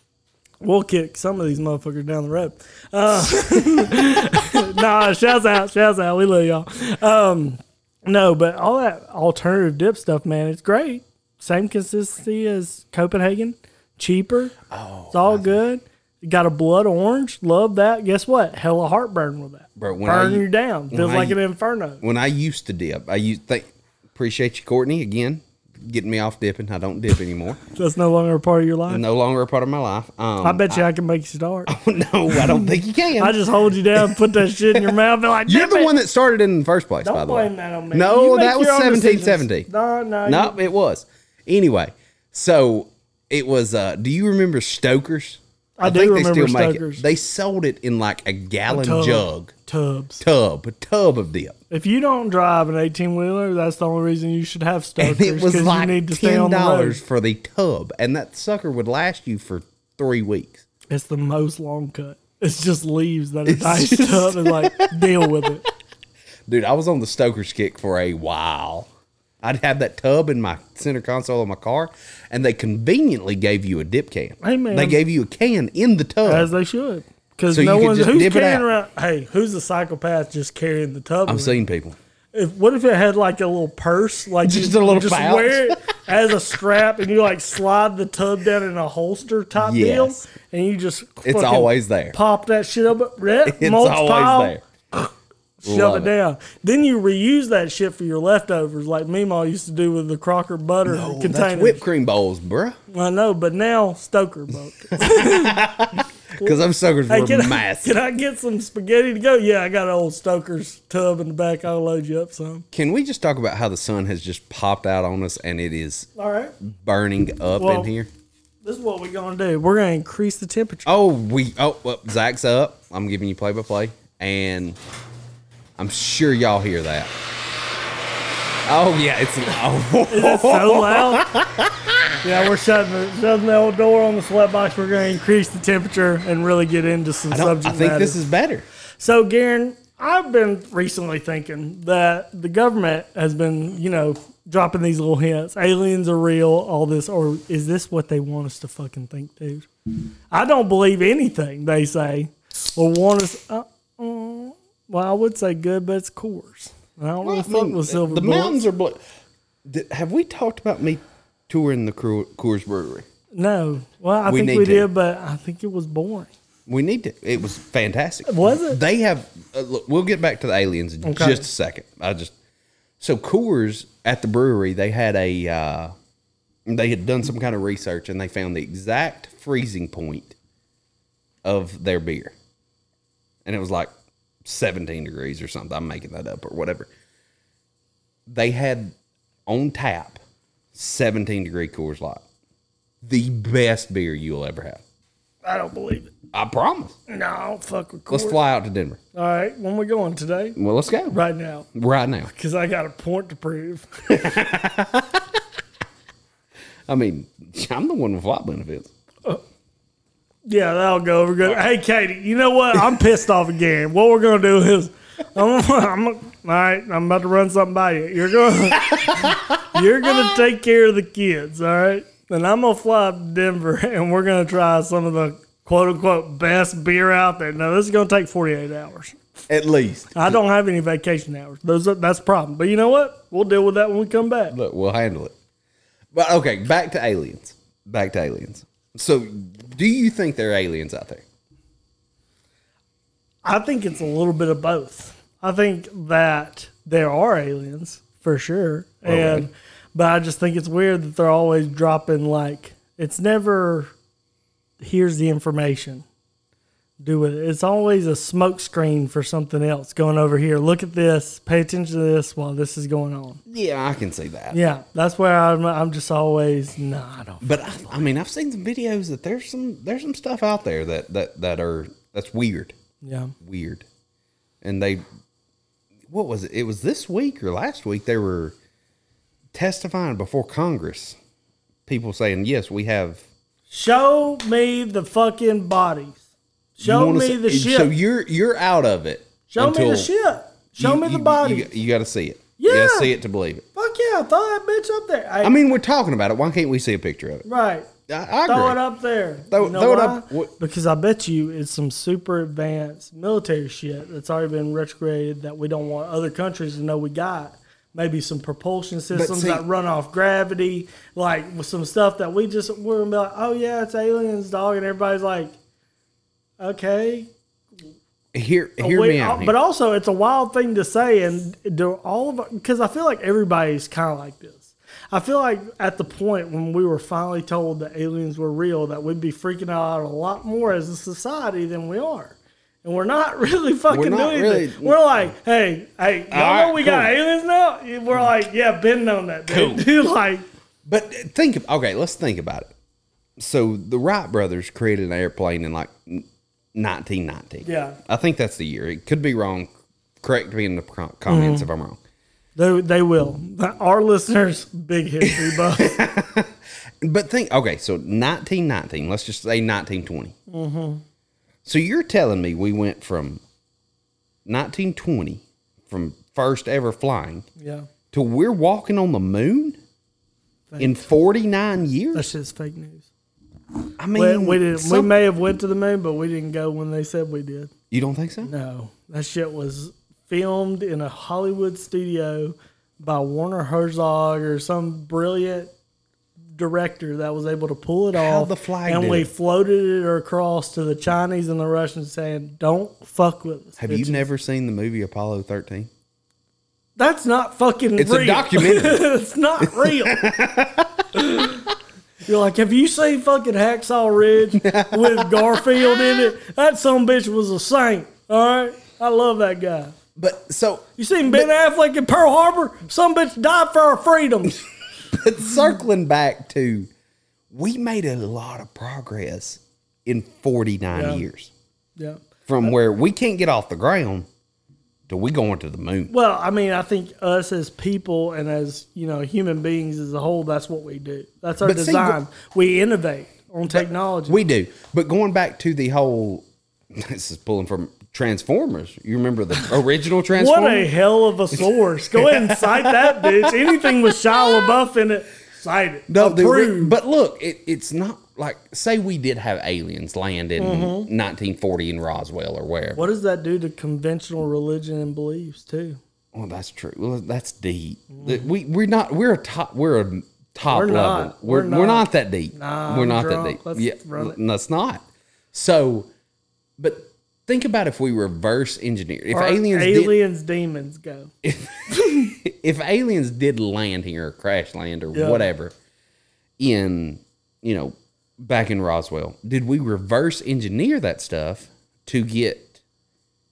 We'll kick some of these motherfuckers down the road. Uh, nah, shouts out, shouts out. We love y'all. Um, no, but all that alternative dip stuff, man, it's great. Same consistency as Copenhagen, cheaper. Oh, it's all good. You got a blood orange. Love that. Guess what? Hella heartburn with that. Bro, when I Burn u- you down. when Feels I like an u- inferno. When I used to dip, I used think appreciate you, Courtney, again, getting me off dipping. I don't dip anymore. That's no longer a part of your life. no longer a part of my life. Um, I bet you I, can make you start. no, I don't think you can. I just hold you down, put that shit in your mouth, be like, You're "Dip the it." one that started it in the first place, by Don't the way. blame that on me. No, You make that was your own decisions. 1770. No, no, No, it was. Anyway, so it was. uh Do you remember Stokers? I do remember Stoker's. it. They sold it in like a gallon Tub. jug, Tubs. tub, a tub of dip. If you don't drive an eighteen wheeler, that's the only reason you should have stokers. And it was 'cause like you need to stay ten on the road. dollars for the tub, and that sucker would last you for three weeks. It's the most long cut. It's just leaves that it's It's diced just- up and like deal with it. Dude, I was on the Stoker's kick for a while. I'd have that tub in my center console of my car, and they conveniently gave you a dip can. Hey, man. They gave you a can in the tub. As they should. Because So no you could one's just who's dip it carrying out. around hey, who's the psychopath just carrying the tub? I'm around? seeing people. if what if it had like a little purse, like Just you, a little you just pouch. wear it as a strap, and you like slide the tub down in a holster type Yes. deal, and you just It's fucking always there. Pop that shit up, rip, It's always multipile, there. shove Love it it. down. Then you reuse that shit for your leftovers, like Meemaw used to do with the Crocker butter Oh, that's containers. whipped cream bowls, bruh. I know, but now Stoker boat. Because them suckers Hey, were can, I, massive. can I get some spaghetti to go? Yeah, I got an old Stoker's tub in the back. I'll load you up some. Can we just talk about how the sun has just popped out on us and it is All right, burning up Well- in here? this is what we're gonna do. We're gonna increase the temperature. Oh, we. Oh, well, Zach's up. I'm giving you play by play, and I'm sure y'all hear that. Oh yeah, it's. Oh, That's so loud. yeah, we're shutting the, shutting the old door on the sweatbox. We're going to increase the temperature and really get into some I, don't, subject I think matter. this is better. so, Garen, I've been recently thinking that the government has been, you know, dropping these little hints. Aliens are real, all this, or is this what they want us to fucking think, dude? I don't believe anything they say or want us. Uh, uh, well, I would say good, but it's coarse. I don't really fuck with silver the bullets. mountains are blue. Did- have we talked about me touring the Coor- Coors Brewery? No. Well, I We think need we to. did, but I think it was boring. We need to. It was fantastic. Was it? They have. Uh, look, we'll get back to the aliens in Okay. just a second. I just. So Coors at the brewery, they had a. Uh, they had done some kind of research and they found the exact freezing point of their beer, and it was like seventeen degrees or something. I'm making that up or whatever. They had on tap seventeen degree Coors Light, the best beer you'll ever have. I don't believe it. I promise. No, I don't fuck with Let's Coors. fly out to Denver. All right, when we going today? Well, let's go right, Right now, now. because I got a point to prove. I mean, I'm the one with flight benefits. yeah, that'll go over good. Hey, Katie, you know what? I'm pissed off again. What we're gonna do is, I'm, I'm all right. I'm about to run something by you. You're gonna, you're gonna take care of the kids, all right? And I'm gonna fly up to Denver, and we're gonna try some of the quote unquote best beer out there. Now, this is gonna take 48 hours. At least. I don't have any vacation hours. Those are, that's a problem. But you know what? We'll deal with that when we come back. Look, we'll handle it. But okay, back to aliens. Back to aliens. So, do you think there are aliens out there? I think it's a little bit of both. I think that there are aliens for sure, Oh, and but I just think it's weird that they're always dropping like it's never. Here's the information. Do with it. It's always a smokescreen for something else going over here. Look at this. Pay attention to this while this is going on. Yeah, I can see that. Yeah, that's where I'm. I'm just always nah. I don't. But I, I mean, I've seen some videos that there's some there's some stuff out there that that that are That's weird. Yeah. Weird. And they, what was it? It was this week or last week. They were testifying before Congress. People saying, yes, we have. Show me the fucking bodies. Show wanna me say- the ship. So you're you're out of it. Show me the until ship. Show you- me the you- body. You, you got to see it. Yeah. You Yeah. gotta see it to believe it. Fuck yeah, throw that bitch up there. Hey, I mean, we're talking about it. Why can't we see a picture of it? right. I, I agree. Throw it up there. Throw- You know throw it why? up. What- Because I bet you it's some super advanced military shit that's already been retrograded that we don't want other countries to know we got. Maybe some propulsion systems see- that run off gravity, like with some stuff that we just we're gonna be like, oh yeah, it's aliens, dog, and everybody's like, okay, Hear, hear Wait, me uh, out. here. But also, it's a wild thing to say, and do all of because I feel like everybody's kind of like this. I feel like at the point when we were finally told that aliens were real, that we'd be freaking out a lot more as a society than we are. And we're not really fucking We're not doing really- anything. We're like, hey, hey, y'all All know right, we got cool. aliens now? We're like, yeah, been on that, dude. like, But think of okay, let's think about it. So the Wright brothers created an airplane in like 1919. Yeah. I think that's the year. It could be wrong. Correct me in the com- comments Mm-hmm. if I'm wrong. they, they will. Our listeners, big history buff. But think okay, so 1919. Let's just say 1920. So you're telling me we went from 1920 from first ever flying yeah, to we're walking on the moon in 49 years. that shit's fake news. I mean, We, we did. We some- may have went to the moon, but we didn't go when they said we did. you don't think so? No, that shit was filmed in a Hollywood studio by Warner Herzog or some brilliant director that was able to pull it How'd off. the flag and did we it? floated it across to the Chinese and the Russians, saying, "Don't fuck with us." Have bitches." you never seen the movie Apollo 13? That's not fucking. It's a real. documentary. it's not real. You're like, have you seen fucking Hacksaw Ridge with Garfield in it? That some bitch was a saint. All right, I love that guy. But so, You seen Ben Affleck in Pearl Harbor? Some bitch died for our freedoms. but circling back to, we made a lot of progress in 49 Yeah. years yeah. from where we can't get off the ground to we going to the moon. Well, I mean, I think us as people and as you know human beings as a whole, that's what we do. That's our But see, design. we innovate on technology. We do. But going back to the whole, this is pulling from Transformers. You remember the original Transformers? What a hell of a source. Go ahead and cite that bitch. Anything with Shia LaBeouf in it, cite it. No, the ori- Approve. but look, it, it's not like say we did have aliens land in Mm-hmm. 1940 in Roswell or wherever. what does that do to conventional religion and beliefs too? Well, that's true. Well, that's deep. That- We we're not we're a top we're a top We're level. not. We're We're not. we're not. that deep. Nah, we're I'm not that drunk. deep. Let's yeah, run it. n- that's not. So, but think about if we reverse engineer. If Or aliens aliens, demons go. did if aliens did land here or crash land or Yeah. whatever in you know back in Roswell, did we reverse engineer that stuff to get